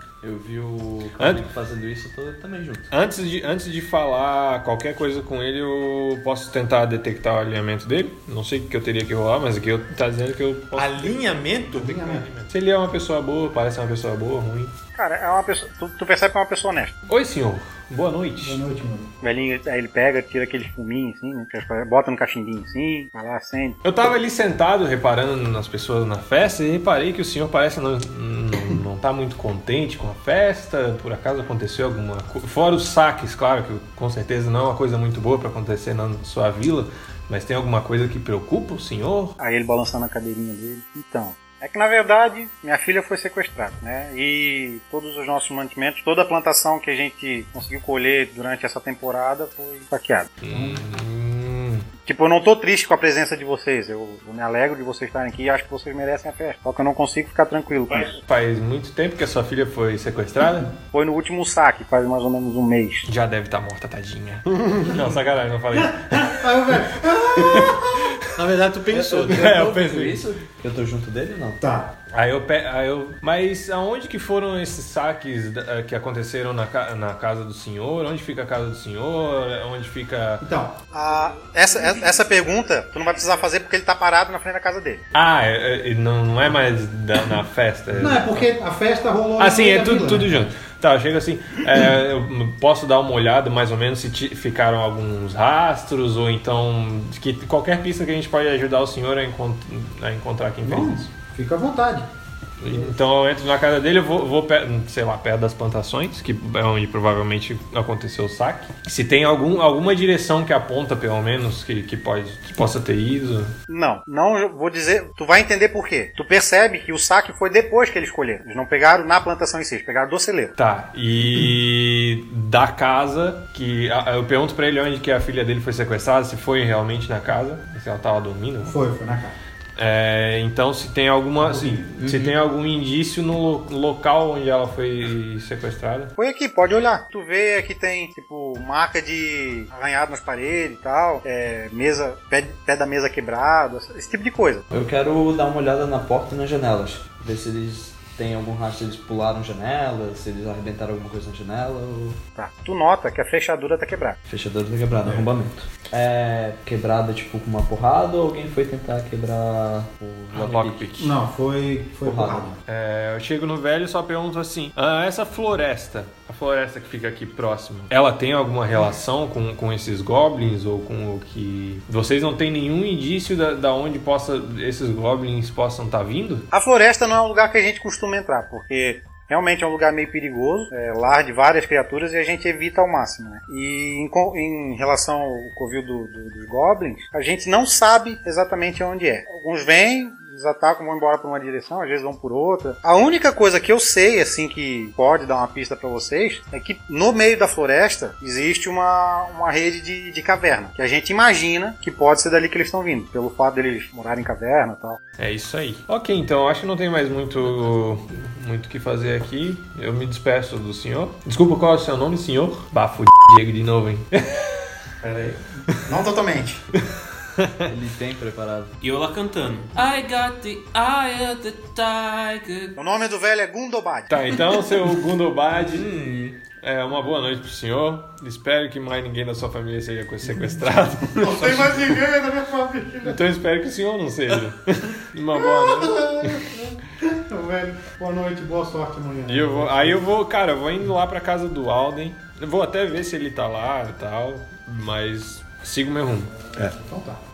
Eu vi o Hã? clérigo fazendo isso, eu tô também junto. Antes de, antes de falar qualquer coisa com ele, eu posso tentar detectar o alinhamento dele. Não sei o que eu teria que rolar, mas aqui eu tá dizendo que eu posso. Alinhamento? Se ele é uma pessoa boa, parece uma pessoa boa, ruim. Cara, é uma pessoa. Tu, tu percebe que é uma pessoa honesta. Oi, senhor. Boa noite. Boa noite, mano. O velhinho, aí ele pega, tira aquele fuminho, assim, né, que as pessoas- bota no cachimbinho, assim, vai lá, acende. Eu tava ali sentado reparando nas pessoas na festa e reparei que o senhor parece não, não, não tá muito contente com a festa. Por acaso aconteceu alguma coisa? Fora os saques, claro, que com certeza não é uma coisa muito boa pra acontecer na sua vila. Mas tem alguma coisa que preocupa o senhor? Aí ele balançando a cadeirinha dele. Então. É que na verdade minha filha foi sequestrada, né? E todos os nossos mantimentos, toda a plantação que a gente conseguiu colher durante essa temporada foi saqueada. Hum, Tipo, eu não tô triste com a presença de vocês. Eu, eu me alegro de vocês estarem aqui e acho que vocês merecem a festa. Só que eu não consigo ficar tranquilo com isso. faz muito tempo que a sua filha foi sequestrada? Foi no último saque, faz mais ou menos um mês. Já deve estar morta, tadinha. Não, sacanagem, não falei. Aí o velho. Na verdade, tu pensou. É, eu Feito pensei. isso? Eu tô junto dele ou não? Tá. Aí eu, pe- aí eu. Mas aonde que foram esses saques da- que aconteceram na, ca- na casa do senhor? Onde fica a casa do senhor? Onde fica. Então, Ah, essa, essa pergunta tu não vai precisar fazer porque ele tá parado na frente da casa dele. Ah, é- é- não, não é mais da- na festa. não, é porque a festa rolou. Assim, no meio é da tudo, vila, tudo né? junto. Tá, eu chego assim. é, eu posso dar uma olhada mais ou menos se ti- ficaram alguns rastros ou então. Que, qualquer pista que a gente pode ajudar o senhor a, encont- a encontrar quem fez isso. Fica à vontade. Então eu entro na casa dele, eu vou, vou pe- sei lá, perto das plantações, que é onde provavelmente aconteceu o saque. Se tem algum, alguma direção que aponta, pelo menos, que, que, pode, que possa ter ido. Não, não eu vou dizer. Tu vai entender por quê. Tu percebe que o saque foi depois que eles colheram. Eles não pegaram na plantação em si, eles pegaram do celeiro. Tá, e da casa, que a- eu pergunto pra ele onde que a filha dele foi sequestrada, se foi realmente na casa, se ela tava dormindo. Foi, foi na casa. É, então se tem alguma, assim, se tem algum indício no lo- local onde ela foi sequestrada. Foi aqui, pode olhar. Tu vê que tem, tipo, marca de arranhado nas paredes e tal, é, mesa, pé, pé da mesa quebrado, esse tipo de coisa. Eu quero dar uma olhada na porta e nas janelas. Ver se eles têm algum rastro, se eles pularam janela, se eles arrebentaram alguma coisa na janela ou. Tá. Tu nota que a fechadura tá quebrada. Fechadura tá quebrada, arrombamento. É. Quebrada tipo com uma porrada ou alguém foi tentar quebrar o lockpick? Lockpick. Não, foi. Foi Porrada. porrada. É, eu chego no velho e só pergunto assim: "Ah, essa floresta, a floresta que fica aqui próximo, ela tem alguma relação com, com esses goblins ou com o que. Vocês não têm nenhum indício da, da onde possa esses goblins possam estar vindo? A floresta não é um lugar que a gente costuma entrar, porque Realmente é um lugar meio perigoso, é lar de várias criaturas e a gente evita ao máximo, né? E em, co- em relação ao covil do- do- dos goblins, a gente não sabe exatamente onde é. Alguns vêm, eles atacam, vão embora por uma direção, às vezes vão por outra. A única coisa que eu sei, assim, que pode dar uma pista pra vocês, é que no meio da floresta existe uma, uma rede de, de caverna, que a gente imagina que pode ser dali que eles estão vindo, pelo fato deles morarem em caverna e tal. É isso aí. Ok, então acho que não tem mais muito muito o que fazer aqui. Eu me despeço do senhor. Desculpa, qual é o seu nome, senhor? Bafo Diego de novo, hein? Não totalmente. Ele tem preparado. E eu lá cantando. I got the eye of the tiger. O nome do velho é Gundobad. Tá, então, seu Gundobad, é uma boa noite pro senhor. Espero que mais ninguém da sua família seja sequestrado. Não tem mais ninguém na minha família. Então, eu espero que o senhor não seja. Uma boa noite. Então, velho, boa noite, boa sorte amanhã. E eu vou- aí eu vou, cara, eu vou indo lá pra casa do Alden. Eu vou até ver se ele tá lá e tal, mas sigo meu rumo. Então tá.